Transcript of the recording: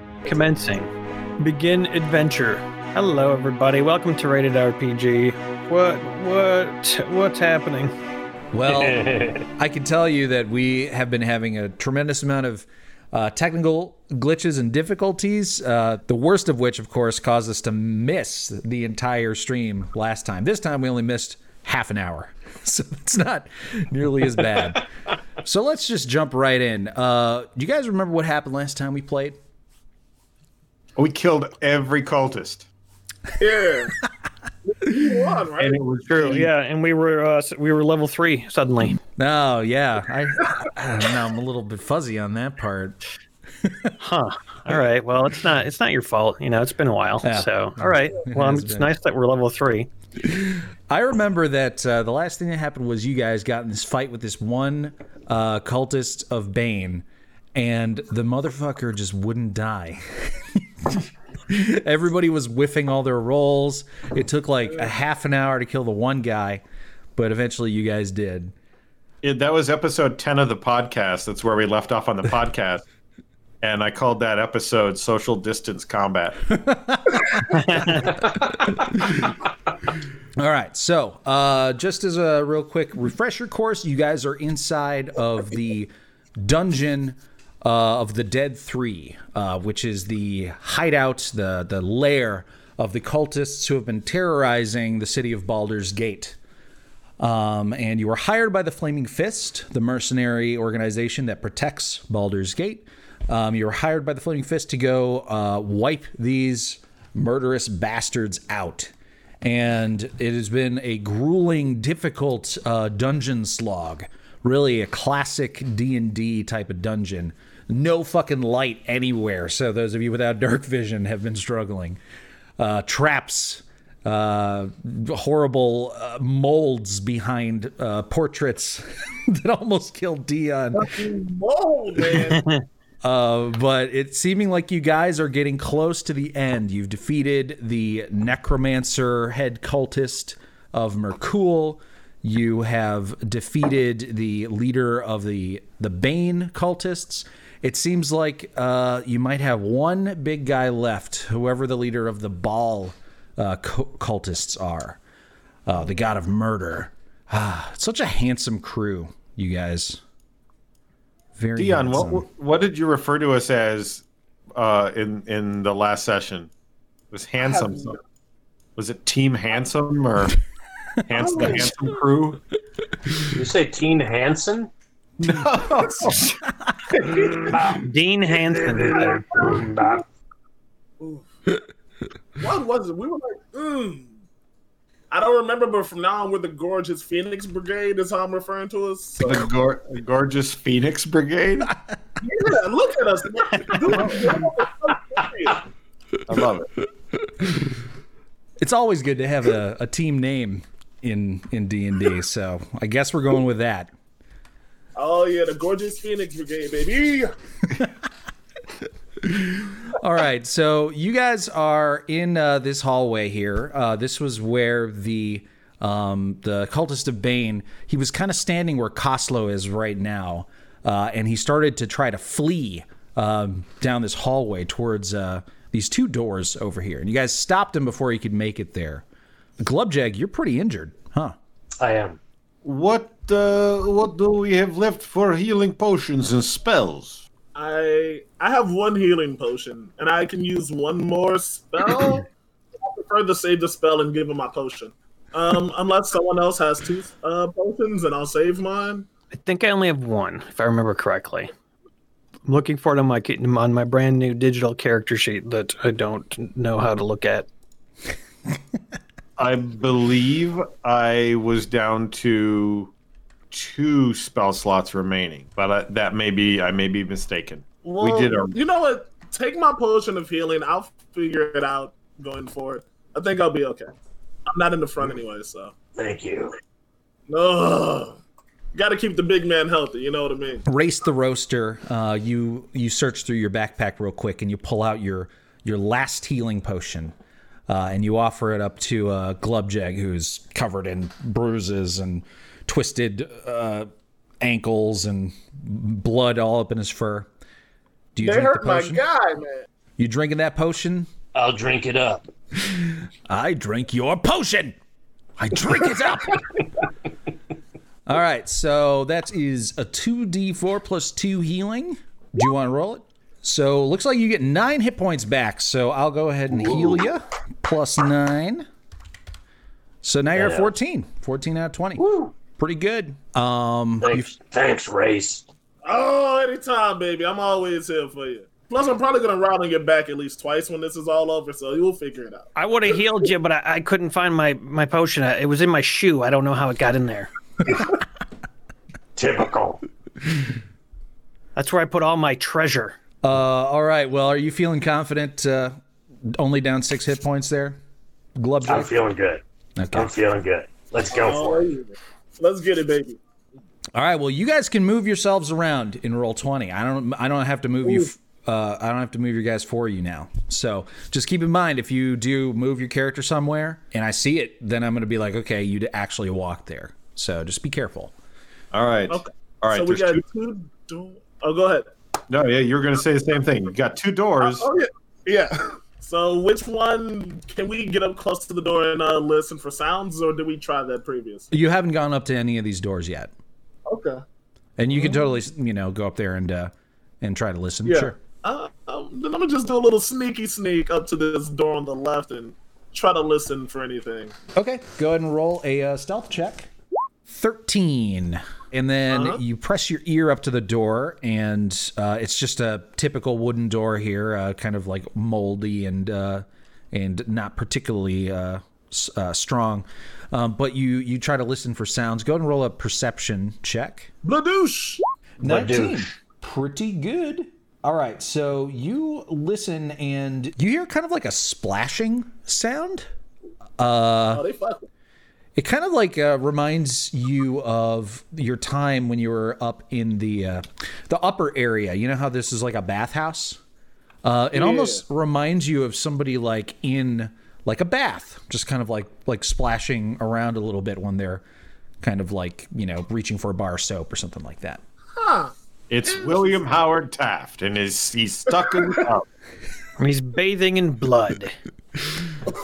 Commencing. Begin adventure. Hello, everybody. Welcome to Rated RPG. What, what, what's happening? Well, I can tell you that we have been having a tremendous amount of uh, technical glitches and difficulties. Uh, the worst of which, of course, caused us to miss the entire stream last time. This time, we only missed half an hour, so it's not nearly as bad. so let's just jump right in. Uh, do you guys remember what happened last time we played? We killed every cultist, Yeah. you won, right? and it was true. Yeah, and we were uh, s- we were level three suddenly. Oh yeah, I, I don't know. I'm a little bit fuzzy on that part. Huh. All right. Well, it's not it's not your fault. You know, it's been a while. Yeah. So, all right. Well, has it's been. nice that we're level three. I remember that uh, the last thing that happened was you guys got in this fight with this one uh, cultist of Bane, and the motherfucker just wouldn't die. Everybody was whiffing all their rolls. It took like a half an hour to kill the one guy, but eventually you guys did. It- that was episode 10 of the podcast. That's where we left off on the podcast. And I called that episode Social Distance Combat. All right. So, uh, just as a real quick refresher course, you guys are inside of the dungeon uh, of the Dead Three, uh, which is the hideout, the the lair of the cultists who have been terrorizing the city of Baldur's Gate. Um, and you were hired by the Flaming Fist, the mercenary organization that protects Baldur's Gate. Um, you were hired by the Flaming Fist to go uh, wipe these murderous bastards out. And it has been a grueling, difficult uh, dungeon slog. Really, a classic D and D type of dungeon. No fucking light anywhere. So those of you without dark vision have been struggling. Uh, traps uh, horrible uh, molds behind uh, portraits that almost killed Dion. Whoa, man. Uh, but it's seeming like you guys are getting close to the end. You've defeated the necromancer head cultist of Merkul. You have defeated the leader of the the Bane cultists. It seems like uh, you might have one big guy left, whoever the leader of the Baal uh, cu- cultists are, uh, the god of murder. Ah, such a handsome crew, you guys. Very Dion, handsome. what what did you refer to us as uh, in in the last session? It was handsome. something. Was it Team Handsome or Handsome the Handsome Crew? You say Teen Hansen? Dean Hansen. what was it? We were like, mm. I don't remember, but from now on, we're the Gorgeous Phoenix Brigade, is how I'm referring to us. So, The gor- gorgeous Phoenix Brigade. yeah, look at us. Dude, I love it. it's always good to have a, a team name in in D and D. So I guess we're going with that. oh, yeah, the Gorgeous Phoenix Brigade, baby. All right, so you guys are in uh, this hallway here. Uh, this was where the um, the cultist of Bane he was kind of standing where Coslow is right now, uh, and he started to try to flee um, down this hallway towards uh, these two doors over here. And you guys stopped him before he could make it there. Glubjag, you're pretty injured, huh? I am. What uh, what do we have left for healing potions and spells? I I have one healing potion, and I can use one more spell. I prefer to save the spell and give him my potion. Um, unless someone else has two uh, potions, and I'll save mine. I think I only have one, if I remember correctly. I'm looking for it on my ca- on my brand new digital character sheet that I don't know how to look at. I believe I was down to two spell slots remaining, but I, that may be I may be mistaken. we did our You know what? Take my potion of healing. I'll figure it out going forward. I think I'll be okay. I'm not in the front anyway, so. Thank you. Ugh. Got to keep the big man healthy. You know what I mean? race the roaster. Uh, you you search through your backpack real quick, and you pull out your your last healing potion, uh, and you offer it up to uh, Glubjag, who's covered in bruises and twisted uh, ankles and blood all up in his fur. Do you They drink the hurt my potion? guy, man. You drinking that potion? I'll drink it up. I drink your potion. I drink it up. All right, so that is a 2d4 plus 2 healing. Do you want to roll it? So looks like you get 9 hit points back, so I'll go ahead and heal you. Plus 9. So now you're at Yeah. 14. 14 out of 20. Pretty good. Um, Thanks, thanks, race. Oh, anytime, baby. I'm always here for you. Plus, I'm probably gonna route on your back at least twice when this is all over, so you'll figure it out. I would have healed you, but I, I couldn't find my my potion. I, it was in my shoe. I don't know how it got in there. Typical. That's where I put all my treasure. uh, all right, well, are you feeling confident? Uh, only down 6 hit points there? I'm Glubjack? feeling good. Okay. I'm feeling good. Let's go for Oh, it. yeah. Let's get it, baby. All right. Well, you guys can move yourselves around in roll twenty. I don't. I don't have to move you. f- Uh, I don't have to move your guys for you now. So just keep in mind if you do move your character somewhere and I see it, then I'm going to be like, okay, you d- actually walked there. So just be careful. All right. Okay. All right. so we there's got two- two. do- oh, go ahead. No, yeah, you're gonna say the same thing. You got two doors. Oh yeah, yeah. So which one can we get up close to the door and uh, listen for sounds, or did we try that previous? You haven't gone up to any of these doors yet, Okay. and you can totally, you know, go up there and uh, and try to listen. Yeah. Sure. Uh, um, then I'm gonna just do a little sneaky sneak up to this door on the left and try to listen for anything. Okay, go ahead and roll a uh, stealth check. 13. And then you press your ear up to the door, and uh, it's just a typical wooden door here, uh, kind of like moldy and uh, and not particularly uh, s- uh, strong. Um, but you you try to listen for sounds. Go ahead and roll a perception check. Bladoosh! 19. Pretty good. All right, so you listen and you hear kind of like a splashing sound. Oh, they fuck. It kind of like uh, reminds you of your time when you were up in the uh, the upper area. You know how this is like a bathhouse. Uh, it almost reminds you of somebody like in like a bath, just kind of like like splashing around a little bit when they're kind of like you know reaching for a bar of soap or something like that. It's William Howard Taft, and he's he's stuck in the tub. And he's bathing in blood.